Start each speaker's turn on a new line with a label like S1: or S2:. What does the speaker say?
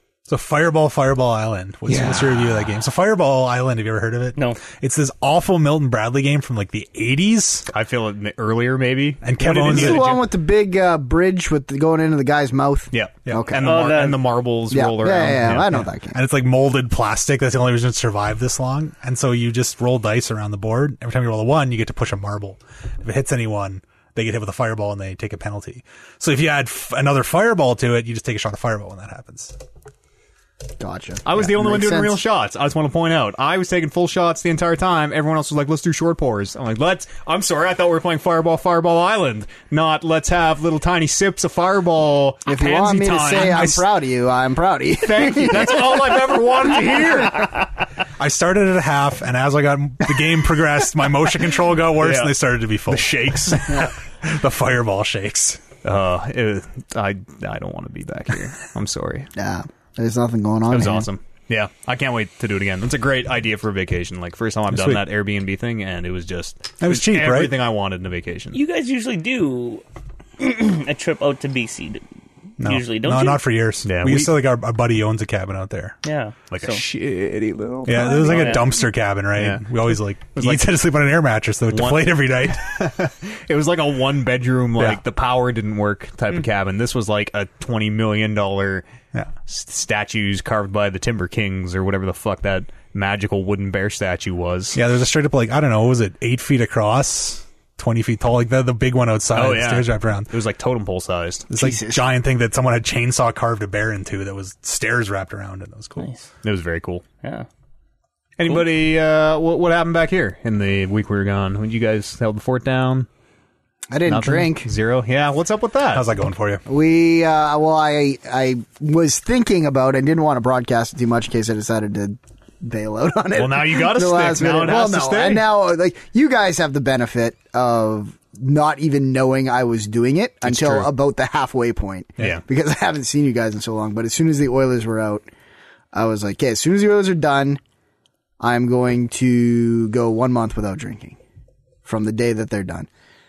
S1: So Fireball, Fireball Island. What's,
S2: Yeah.
S1: what's your review of that game? So Fireball Island. Have you ever heard of it?
S3: No.
S1: It's this awful Milton Bradley game from like the eighties.
S2: I feel it ma- earlier maybe.
S1: And
S2: What
S1: Kev
S2: did it
S1: owns
S4: This is
S2: do
S1: it.
S2: to
S4: the
S2: Jim?
S4: one with the big uh, bridge with the, going into the guy's mouth.
S2: Yeah, yeah.
S4: Okay.
S2: And the,
S3: Oh,
S2: mar-
S3: that-
S2: and the marbles
S4: Yeah.
S2: roll
S4: Yeah,
S2: around.
S4: yeah, yeah, I know that game.
S1: and it's like molded plastic. That's the only reason it survived this long. And so you just roll dice around the board. Every time you roll a one, you get to push a marble. If it hits anyone, they get hit with a fireball and they take a penalty. So if you add f- another fireball to it, you just take a shot of fireball when that happens.
S4: Gotcha.
S2: I was
S4: Yeah,
S2: the only one
S4: makes
S2: doing real
S4: sense.
S2: shots. I just want to point out, I was taking full shots the entire time. Everyone else was like, "Let's do short pours." I'm like, "Let's." I'm sorry, I thought we were playing Fireball, Fireball Island, not let's have little tiny sips of Fireball.
S4: If you want
S2: pansy
S4: me to
S2: time.
S4: say
S2: I
S4: I'm
S2: s-
S4: proud of you, I'm proud of you.
S2: thank you. That's all I've ever wanted to hear.
S1: I started at a half, and as I got the game progressed, my motion control got worse,
S2: Yeah.
S1: and they started to be full.
S2: The shakes.
S1: the fireball shakes.
S2: Uh, it, I I don't want to be back here. I'm sorry.
S4: yeah, there's nothing going on.
S2: It was
S4: here.
S2: awesome. Yeah, I can't wait to do it again. That's a great idea for a vacation. Like first time I've done
S1: Sweet.
S2: that Airbnb thing, and it was just
S1: That was cheap, right?
S2: everything I wanted in a vacation.
S3: You guys usually do a trip out to BC. d-
S1: No,
S3: usually, don't
S1: no,
S3: you?
S1: not for years.
S2: Yeah,
S1: we,
S2: we-
S1: used to like our, our buddy owns a cabin out there.
S3: yeah.
S2: like
S3: So,
S2: a shitty little.
S1: Yeah, it was like
S3: Oh,
S1: a
S3: yeah.
S1: dumpster cabin, right?
S2: Yeah.
S1: We always like
S2: was
S1: he
S2: like-
S1: had to sleep on an air mattress, so it
S2: One-
S1: deflated every night.
S2: It was like a one bedroom, like
S1: Yeah.
S2: the power didn't work type
S4: Mm.
S2: of cabin. This was like a twenty million dollar
S1: Yeah.
S2: statues carved by the Timber Kings or whatever the fuck that magical wooden bear statue was.
S1: Yeah, there's a straight up like I don't know, what was it eight feet across, twenty feet tall, like the the big one outside,
S2: Oh
S1: the
S2: yeah,
S1: stairs wrapped around.
S2: It was like totem pole sized.
S1: This like
S4: Jesus.
S1: giant thing that someone had chainsaw carved a bear into that was stairs wrapped around, and that was cool.
S3: Nice.
S2: It was very cool.
S3: yeah.
S2: Anybody? Uh, what, what happened back here in the week we were gone? When you guys held the fort down?
S4: I didn't
S2: Nothing?
S4: drink.
S2: Zero. Yeah. What's up with that?
S1: How's that going for you?
S4: We uh, well, I I was thinking about and didn't want to broadcast it too much in case I decided to bail out on it.
S2: Well, now you gotta
S4: The
S2: stick.
S4: last
S2: Now
S4: minute.
S2: it
S4: well,
S2: has to
S4: no,
S2: stay.
S4: and now like you guys have the benefit of not even knowing I was doing it until
S2: true.
S4: about the halfway point.
S2: Yeah.
S4: because I haven't seen you guys in so long. But as soon as the Oilers were out, I was like, okay, as soon as the Oilers are done, I'm going to go one month without drinking from the day that they're done.